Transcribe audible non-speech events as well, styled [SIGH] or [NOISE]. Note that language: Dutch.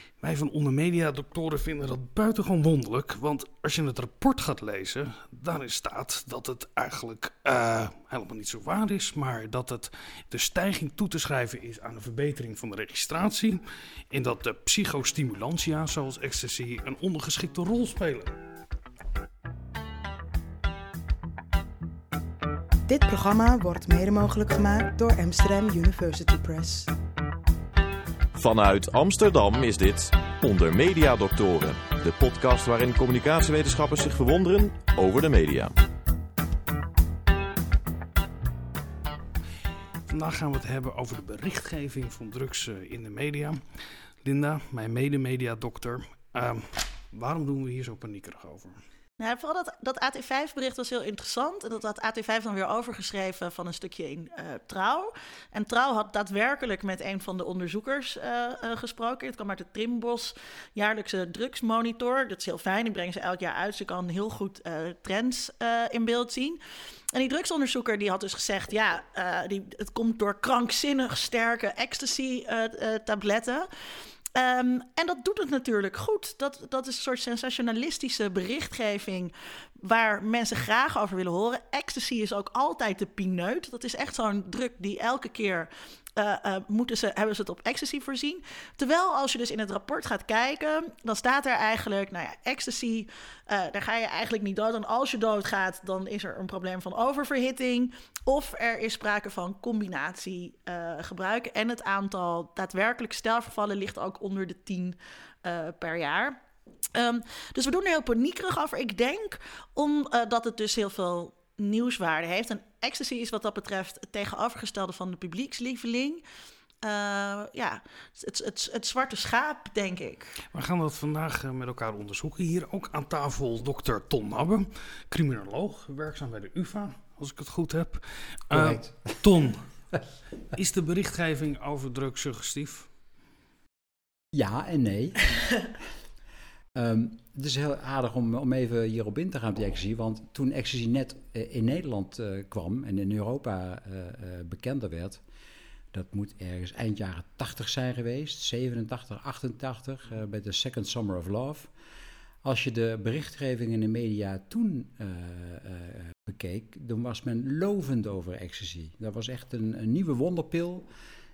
Wij van Ondermedia Doktoren vinden dat buitengewoon wonderlijk, want als je het rapport gaat lezen, daarin staat dat het eigenlijk uh, helemaal niet zo waar is, maar dat het de stijging toe te schrijven is aan de verbetering van de registratie en dat de psychostimulantia, zoals ecstasy, een ondergeschikte rol spelen. Dit programma wordt mede mogelijk gemaakt door Amsterdam University Press. Vanuit Amsterdam is dit Onder Media Doctoren, de podcast waarin communicatiewetenschappers zich verwonderen over de media. Vandaag gaan we het hebben over de berichtgeving van drugs eh, in de media. Linda, mijn mede-media-dokter, uh, waarom doen we hier zo paniekerig over? Nou, vooral dat, dat AT5-bericht was heel interessant. En dat had AT5 dan weer overgeschreven van een stukje in uh, Trouw. En Trouw had daadwerkelijk met een van de onderzoekers uh, uh, gesproken. Het kwam uit de Trimbos jaarlijkse drugsmonitor. Dat is heel fijn, die brengen ze elk jaar uit. Ze kan heel goed trends in beeld zien. En die drugsonderzoeker die had dus gezegd... ja, die, het komt door krankzinnig sterke ecstasy-tabletten... Um, en dat doet het natuurlijk goed. Dat, dat is een soort sensationalistische berichtgeving waar mensen graag over willen horen. Ecstasy is ook altijd de pineut. Dat is echt zo'n druk die elke keer uh, moeten ze, hebben ze het op ecstasy voorzien. Terwijl als je dus in het rapport gaat kijken, dan staat er eigenlijk, nou ja, ecstasy, uh, daar ga je eigenlijk niet dood. En als je doodgaat, dan is er een probleem van oververhitting. Of er is sprake van combinatiegebruik. en het aantal daadwerkelijk stelvervallen ligt ook onder de 10 per jaar. Um, dus we doen er heel paniekerig over. Ik denk omdat het dus heel veel nieuwswaarde heeft. En ecstasy is wat dat betreft het tegenovergestelde van de publiekslieveling. Uh, ja, het, het, het, zwarte schaap, denk ik. We gaan dat vandaag eh, met elkaar onderzoeken. Hier ook aan tafel dokter Ton Nabbe, criminoloog, werkzaam bij de UvA, als ik het goed heb. Uh, Ton, [LAUGHS] is de berichtgeving over drugs suggestief? Ja en nee. [LAUGHS] Um, het is heel aardig om, om even hierop in te gaan op die ecstasy. Want toen ecstasy net uh, in Nederland uh, kwam en in Europa uh, bekender werd... dat moet ergens eind jaren 80 zijn geweest, 87, 88, bij de Second Summer of Love. Als je de berichtgeving in de media toen bekeek, dan was men lovend over ecstasy. Dat was echt een nieuwe wonderpil...